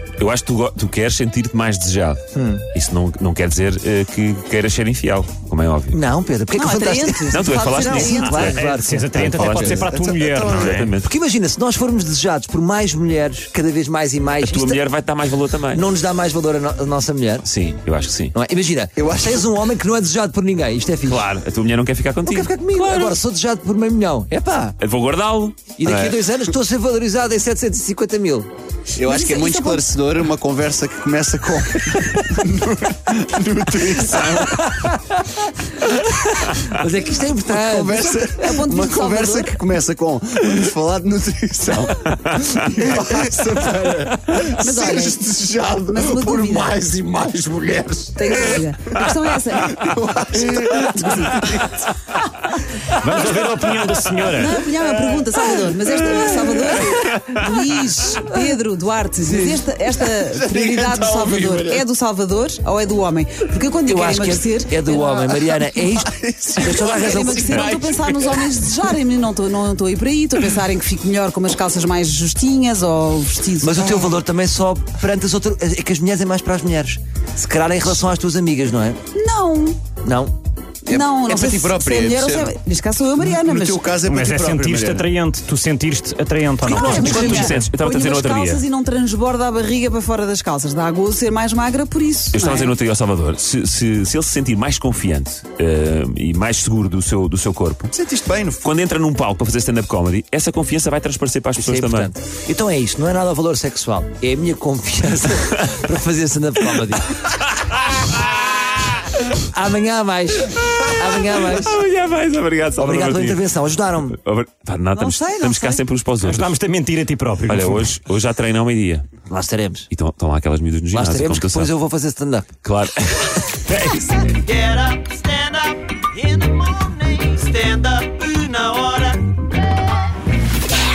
Eu acho que tu, go- tu queres sentir-te mais desejado. Hum. Isso não, não quer dizer eh, que queiras ser infiel, como é óbvio. Não, Pedro, porque é que Não, levantaste? atraente. Não, tu é que Fala-se falaste de nisso. atraente. Claro, É, claro. Seres atraente até Falaste pode ser nisso. para a tua Então- mulher, então- não é? Exatamente. Porque imagina, se nós formos desejados por mais mulheres, cada vez mais e mais, A tua isto é- mulher vai dar mais valor também. não nos dá mais valor a, no- a nossa mulher? Sim, eu acho que sim. Não é? Imagina, Eu acho- tens um homem que não é desejado por ninguém, isto é fixe. Claro, a tua mulher não quer ficar Não contigo. quer ficar comigo. Agora sou desejado por meio milhão. É pá. Eu Vou guardá-lo. E daqui Não é? a dois anos estou a ser valorizado em 750 mil. Eu Mas acho que é isso- muito isso é bom. esclarecedor computador uma conversa que começa com nu- nutrição. Mas é que isto é importante. Conversa, É bom de uma vir de Salvador. conversa que começa com vamos falar de nutrição e passa para olha, seres desejado mas uma por dúvida. mais e mais mulheres. Tenho dúvida. A questão é essa. Eu acho que- Vamos ouvir a opinião da senhora. Não, apanhava a pergunta, Salvador, mas esta Salvador, Luís, Pedro, Duarte, mas esta, esta prioridade do está a ouvir, Salvador Mariana. é do Salvador ou é do homem? Porque eu quando eu Eu quero acho emagrecer. que é, é do eu- homem, Mariana. É isto. Tens toda a eu quero razão. emagrecer, não estou a pensar nos homens desejarem-me, não estou não estou a ir para aí, estou a pensar em que fico melhor com umas calças mais justinhas ou vestidos. Mas o teu valor também é só perante as outras. É que as mulheres é mais para as mulheres. Se calhar em relação às tuas amigas, não é? Não, Não. não, não é para sei ti se- se própria, é mulher ou se percebe? é. Neste caso sou eu, Mariana, No mas. teu caso é para Mas ti é própria, sentir-te Mariana. atriente. Tu sentires-te atraente ou não? Claro, mas quando tu Mariana, disseste- eu estava a ponho dizer no umas outro dia. calças e não transborda a barriga para fora das calças. Dá a gozo ser mais magra por isso. Eu estava a não é? dizer no outro dia ao Salvador: se, se- se ele se sentir mais confiante eh, e mais seguro do seu, do seu corpo, Sentiste bem, no fundo. quando entra num palco para fazer stand-up comedy, essa confiança vai transparecer para as Isso é pessoas também. importante. Então é isto, não é nada o valor sexual, é a minha confiança para fazer stand-up comedy. Amanhã há mais. Amanhã há mais. Amanhã mais, Ah, obrigado, Salvador. Obrigado pela Martinho. intervenção, ajudaram-me. Obri- Pá, nada, Não estamos, sei, não estamos cá sei. sempre uns para os outros. Estamos a mentir a ti próprio. no Olha, fundo. hoje, hoje já treino ao meio-dia. Lá estaremos. E estão estão lá aquelas miúdas no Lá ginásio. estaremos como tu que depois sabes. eu vou fazer stand-up. Claro. é isso. Get up, stand up in the morning. Stand up, una hora.